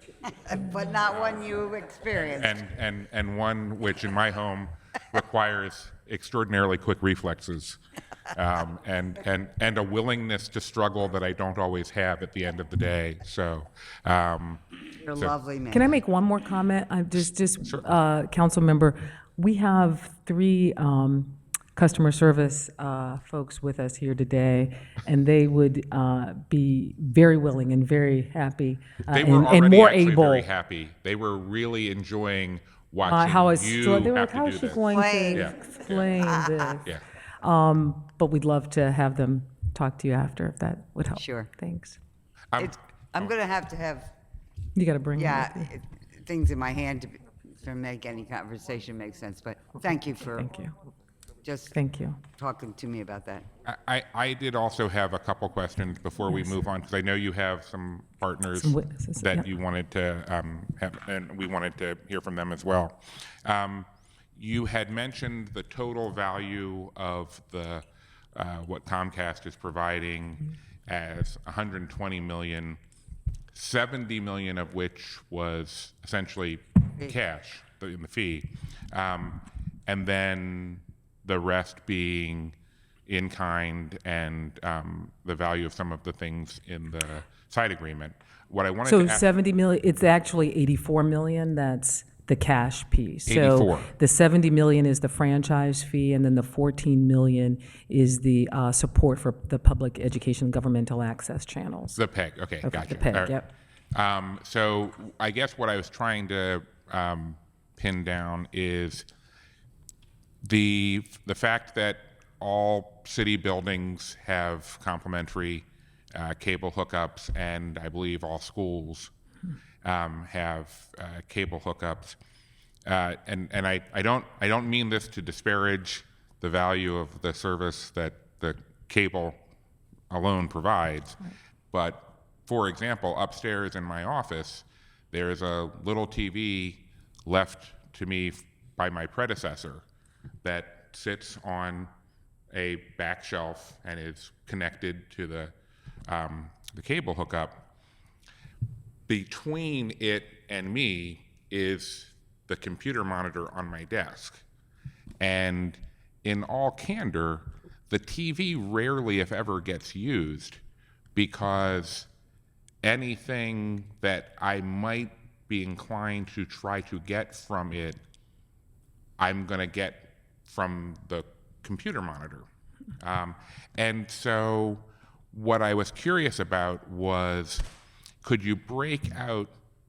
But not one you experienced. and and and one which in my home requires extraordinarily quick reflexes. Um, and, and, and a willingness to struggle that I don't always have at the end of the day. So, um, You're a lovely man. Can I make one more comment? I just, just, uh, council member, we have three, um, customer service, uh, folks with us here today, and they would, uh, be very willing and very happy. uh, They and- were and already more actually able, very happy. They were really enjoying watching Uh, how is, you they were like, have how to is do she this. going Explain. to Yeah. explain this? Yeah. Um, but we'd love to have them talk to you after, if that would help. Sure. Thanks. I'm, It's, I'm going to have to have, You gotta bring it yeah, with you. it- things in my hand to, be- to make any conversation make sense. But thank you for Thank you, just thank you. talking to me about that. I- I, I did also have a couple questions before we move on because I know you have some partners Some witnesses, that yep. you wanted to um, have, and we wanted to hear from them as well. Um, you had mentioned the total value of the uh, what Comcast is providing as 120 million, 70 million of which was essentially cash the- in the fee, um, and then the rest being in kind and um, the value of some of the things in the side agreement. What I wanted So to ask, 70 million, it's actually 84 million, that's the cash piece. 84. So the 70 million is the franchise fee, and then the 14 million is the uh, support for the public education governmental access channels. the peg. Okay, gotcha. the peg, All right. yep. Um, so I guess what I was trying to um, pin down is the the fact that all city buildings have complimentary uh, cable hookups, and I believe all schools Hmm. um, have uh, cable hookups. Uh, and and I, I don't I don't mean this to disparage the value of the service that the cable alone provides, but for example, upstairs in my office, there is a little TV left to me f- by my predecessor that sits on a back shelf and is connected to the um, the cable hookup between it and me is the computer monitor on my desk. And in all candor, the TV rarely, if ever, gets used because anything that I might be inclined to try to get from it, I'm going to get from the computer monitor. Um, and so, what I was curious about was could you break out